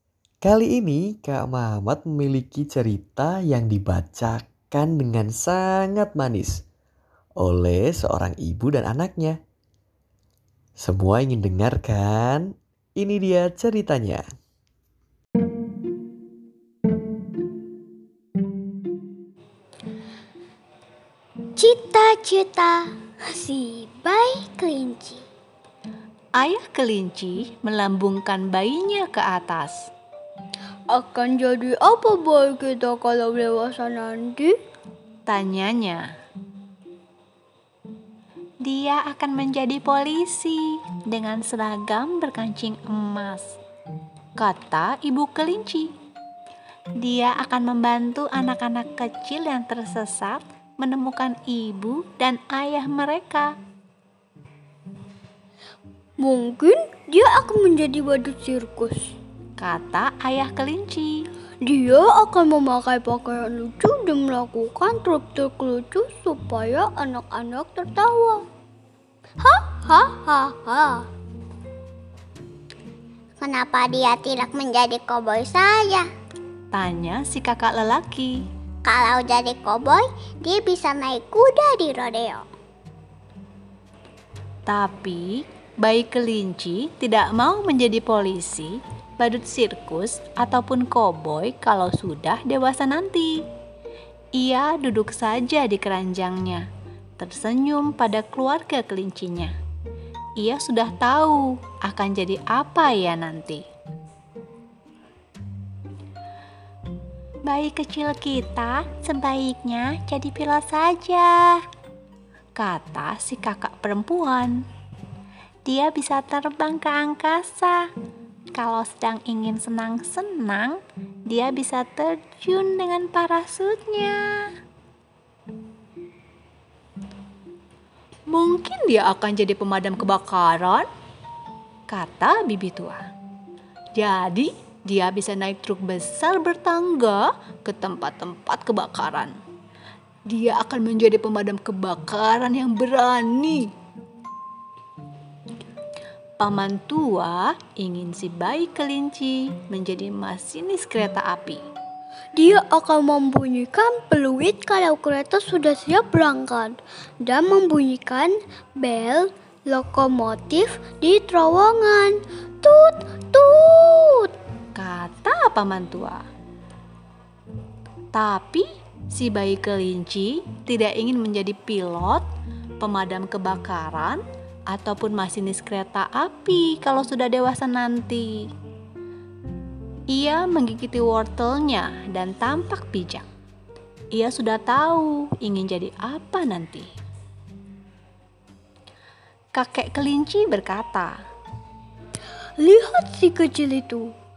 Kali ini Kak Mamat memiliki cerita yang dibacakan dengan sangat manis oleh seorang ibu dan anaknya. Semua ingin dengar kan? Ini dia ceritanya. Cita-cita si bayi kelinci. Ayah kelinci melambungkan bayinya ke atas. Akan jadi apa bayi kita kalau dewasa nanti? Tanyanya. Dia akan menjadi polisi dengan seragam berkancing emas, kata ibu kelinci. Dia akan membantu anak-anak kecil yang tersesat menemukan ibu dan ayah mereka. Mungkin dia akan menjadi badut sirkus. Kata ayah kelinci. Dia akan memakai pakaian lucu dan melakukan trik-trik lucu supaya anak-anak tertawa. Ha ha ha ha. Kenapa dia tidak menjadi koboi saja? Tanya si kakak lelaki. Kalau jadi koboi, dia bisa naik kuda di rodeo. Tapi bayi kelinci tidak mau menjadi polisi, badut sirkus, ataupun koboi kalau sudah dewasa nanti. Ia duduk saja di keranjangnya, tersenyum pada keluarga kelincinya. Ia sudah tahu akan jadi apa ya nanti. Bayi kecil kita sebaiknya jadi pilot saja, kata si kakak perempuan. Dia bisa terbang ke angkasa. Kalau sedang ingin senang-senang, dia bisa terjun dengan parasutnya. Mungkin dia akan jadi pemadam kebakaran, kata bibi tua. Jadi, dia bisa naik truk besar bertangga ke tempat-tempat kebakaran. Dia akan menjadi pemadam kebakaran yang berani. Paman tua ingin si bayi kelinci menjadi masinis kereta api. Dia akan membunyikan peluit kalau kereta sudah siap berangkat dan membunyikan bel lokomotif di terowongan. Tut, tut. Kata paman tua. Tapi si bayi kelinci tidak ingin menjadi pilot, pemadam kebakaran, ataupun masinis kereta api kalau sudah dewasa nanti. Ia menggigiti wortelnya dan tampak bijak. Ia sudah tahu ingin jadi apa nanti. Kakek kelinci berkata, Lihat si kecil itu.